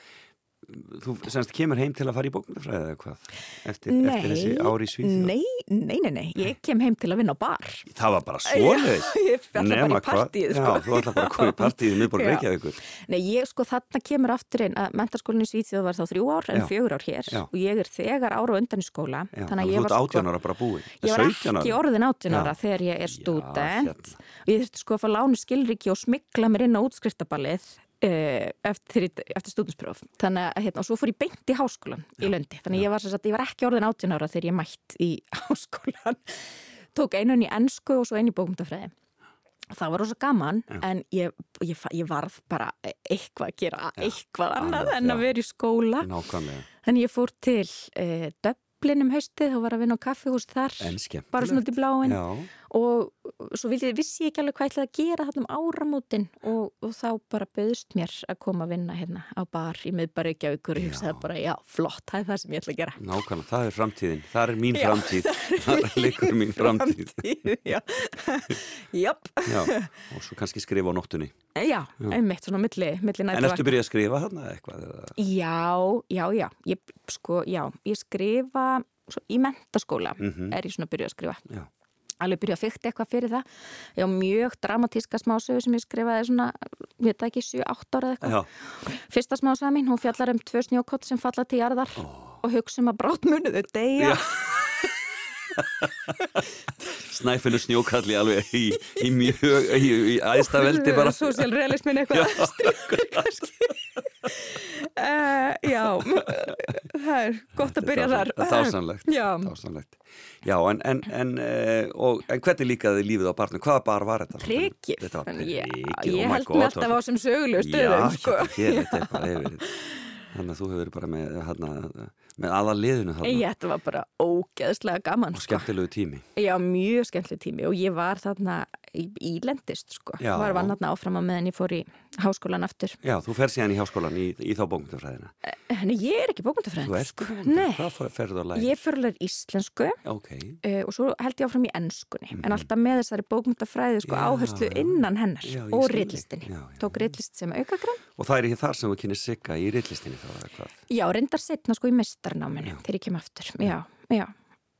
Þú semst kemur heim til að fara í bókmyndafræði eða hvað? Eftir, eftir þessi ári í Svíþjóð? nei, nei, nei, nei, ég kem heim til að vinna á bar. Það var bara svoleiðis. Ég ætla bara í partíið, hvað? sko. Já, þú ætla bara að koma í partíið miðborg Já. Reykjavíkur. Nei, ég sko þarna kemur aftur inn að mentaskólinni í Svíþjóð var þá þrjú ár en fjögur ár hér Já. og ég er þegar ára og undan í skóla. Já, þannig að þú ég ert var 18 ára bara búin. Ég var 17 ekki ára. orðin 18 ára Já. þegar ég Já, stúdent og ég þurfti sko að fá lánu skilriki og uh, eftir, eftir stúdinspróf þannig að hérna, og svo fór ég beint í háskólan í Lundi, þannig að ég var, sem sagt, ég var ekki orðin 18 ára þegar ég mætt í háskólan tók einun í ennsku og svo einu í bókmyndafræði það var rosa gaman en ég, ég, ég varð bara eitthvað að gera eitthvað annað annað, en já. að vera í skóla. Nákvæmlega. Þannig ég fór til uh, Dublin um haustið og var að vinna á kaffihús þar. En skemmtilegt. bara svona út í bláin Já, og svo vildi, vissi ég ekki alveg hvað ég ætlaði að gera þarna um áramótin og, og þá bara bauðst mér að koma að vinna hérna á bar í ykkur og ég hugsaði bara já, flott, það er það sem ég ætla að gera nákvæmlega. Það er framtíðin. Það er mín Já. framtíð. Það er leikur mín framtíð. Framtíð, já Já, og svo kannski skrifa á nóttunni. já, einmitt svona milli, milli En ertu byrjað að skrifa þarna eitthvað? eða? Já, já, já, ég, sko, já, ég skrifa svo, í mentaskóla Mhm. er ég svona að byrja að skrifa Já. Alveg byrja að fykta eitthvað fyrir það. Ég á mjög dramatíska smásögu sem ég skrifaði svona, veit það ekki, 7-8 ára eða eitthvað. Já, fyrsta smásaga mín, hún fjallar um tvö snjókott sem falla til jarðar og hugsa um að brátt munuðu deyja snæfinu snjókalli alveg í, í mjög, í, í æðsta veldi bara. Sósialrealismin eitthvað stríkur kannski uh, Já það er gott að byrja þar Dásanlegt. Já, Dásanlegt. Já, en, en, en, uh, og, en hvernig líkaði lífið á barnum? Hvaða bar var þetta? Prikið ég oh held mér alltaf á sem sögulegu stöðum Já, sko. er bara yfir Þannig að þú hefur verið bara með, hana, með aða liðinu þarna Ég, þetta var bara ógeðslega gaman og sko. skemmtilegu tími Já, mjög skemmtileg tími og ég var þarna ílendist sko. Já. var vann þarna áfram að meðan ég fór í háskólan aftur Já, þú fer síðan í háskólan í, í þá bókmyndafræðina En ég er ekki bókmyndafræðing Þú ert sko. bókmyndafræðingur? Nei, Hvað fer- ferðu að læra? ég læra íslensku Ok, uh, og svo held ég áfram í ennskunni en alltaf með þessari bókmyndafræði sko, Mhm. Áherslu já. innan hennar Já, og já, tók ritlist sem aukagrann og það er ekki þar sem þú kynir sigga í rillistinni þá já, reyndar setna sko í mestarnáminu þegar ég kem aftur. Já, já,